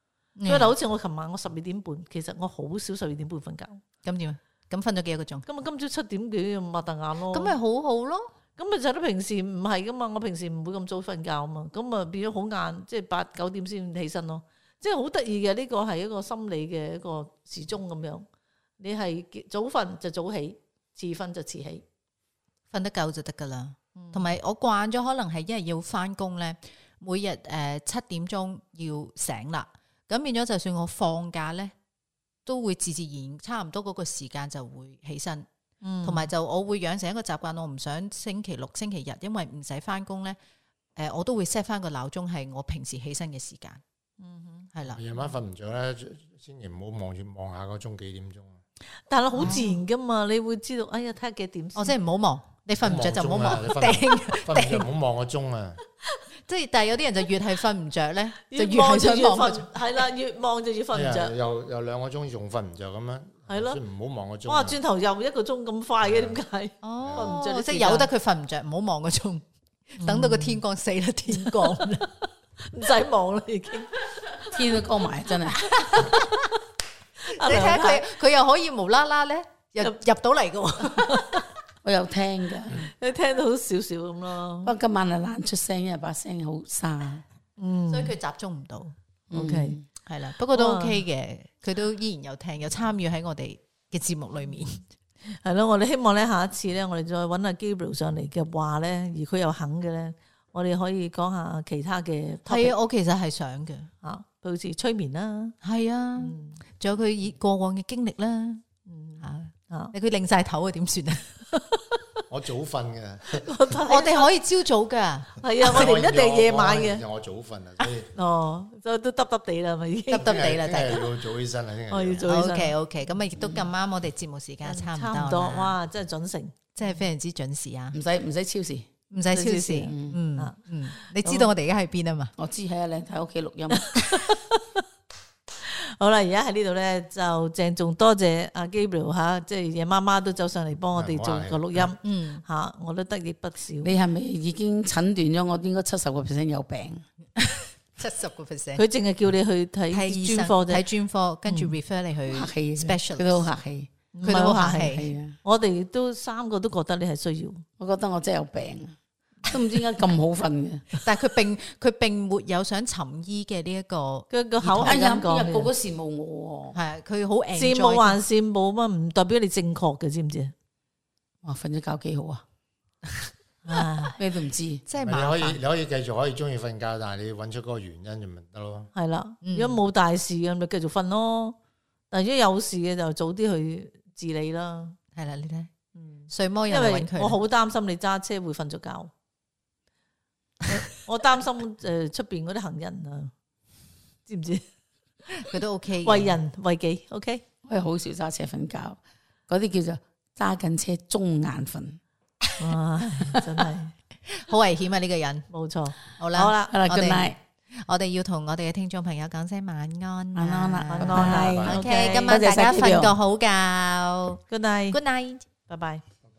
因為嗱好似我琴晚我十二點半，其實我好少十二點半瞓覺，咁點啊？咁瞓咗幾多個鐘？咁啊今朝七點幾就擘大眼咯。咁啊咪好好咯。咁咪就係咯，平時唔係噶嘛，我平時唔會咁早瞓覺啊嘛，咁啊變咗好晏，即係八九點先起身咯，即係好得意嘅呢個係一個心理嘅一個時鐘咁樣，你係早瞓就早起，遲瞓就遲起。瞓得夠就得噶啦。嗯同埋我慣咗，可能係因為要翻工咧，每日誒七點鐘要醒啦。咁變咗，就算我放假咧，都會自自然差唔多嗰個時間就會起身。嗯同埋、就我會養成一個習慣，我唔想星期六、星期日，因為唔使翻工咧。誒、我都會 set 翻個鬧鐘係我平時起身嘅時間。嗯哼，係啦。夜晚瞓唔着咧，千祈唔好望住望下個鐘幾點鐘啊。但係好自然噶嘛，你會知道，哎呀，睇下幾點先。嗯哦我即係唔好望，你瞓唔着就唔好望啊你。瞓頂瞓唔着唔好望個鐘啊！ 即係，但係有啲人就越係瞓唔着咧，就越越係望就想越望瞓，係啦，越望就越瞓唔哎着。呀又又兩個鐘仲瞓唔着咁樣，係咯所以唔好望個鐘啊。哇，轉頭又一個鐘咁快嘅，點解？哦，瞓唔着啲即時係間由得佢瞓唔着，唔好望個鐘，等到個天光死啦，天 光啦，嗯唔使望啦，已經。天都光埋，真係。你 你睇下佢，佢又可以無啦啦咧入入到嚟嘅喎，我有聽㗎，你聽到少少咁咯嗯不。過今晚啊懶出聲，因為把聲好沙。嗯所以佢集中唔到，嗯 OK 係啦。不過都 OK 嘅，佢都依然有聽，有參與喺我哋嘅節目裏面。係咯，我哋希望咧下一次咧，我哋再揾阿 Gabriel 上嚟嘅話咧，而佢又肯嘅咧，我哋可以講下其他嘅 t o 係啊，我其實係想嘅，啊，好似催眠啦，係啊，嗯仲有佢以過往嘅經歷啦，嗯啊，啊，你佢擰晒頭啊，點算啊？我早瞓嘅， 我哋可以朝早 噶，係 啊，我哋唔一定夜晚嘅，我我早瞓啊，所以哦，都都耷耷地啦，咪已經耷耷 地啦，聽大日家。哦要早起身啊啦，聽日我要做 O 起 K O K，咁啊，亦都咁啱，我哋節目時間身啊嗯差唔差唔多多，啦，哇，真係準成，真係非常之準時啊，唔使唔使超時，唔使超準時時，啊嗯啊嗯，你知道我哋而家喺邊啊嘛？我知喺阿靚太屋企錄音，好啦，而家喺呢度咧就鄭重多謝阿 Gabriel 吓，即係夜媽媽都走上嚟幫我哋做個錄音嗯，吓，我都得益不少。你係咪已經診斷咗我應該七十個 percent 有病？七十個 percent 佢淨係叫你去睇醫睇生專科啫嗯睇，專科，跟住 refer 你客去，氣嘅 Specialist 佢都好客氣，唔佢係都好好客客氣。氣。係啊，我哋都三個都覺得你係需要，我覺得我真係有病，都唔知點解咁好瞓嘅。啊但係佢並佢並沒有想尋醫嘅呢一個，佢個口哎係呀，咁今日個個講嘅。羨慕我喎，係啊佢好 e 羨慕還羨慕乜，唔代表你正確嘅，知唔知哇，瞓咗覺幾好啊， 啊？咩都唔知。真係你麻可以煩。你可以繼續可以中意瞓覺，但係你揾出嗰個原因就咪得咯。係啦，嗯如果冇大事嘅咪繼續瞓咯，但係如果有事嘅就早啲去治理啦。係啦，你睇嗯。睡魔因人嚟為揾佢啦，我好擔心你揸車會瞓咗覺，我我 擔心诶出边嗰啲行人啊，知 唔知？佢都 OK 嘅。為人為己，OK，我係好少揸車瞓覺，嗰啲叫做揸緊車中眼瞓。唉，真係好危險啊！呢個人冇錯。好啦，好啦，好啦我，good 哋 night，我哋要同我哋嘅聽眾朋友講聲晚安啊，晚安啦，晚安 拜拜啦 OK， OK，今晚多大謝晒家 Gabriel 瞓個好覺。 good night， Good night。拜拜。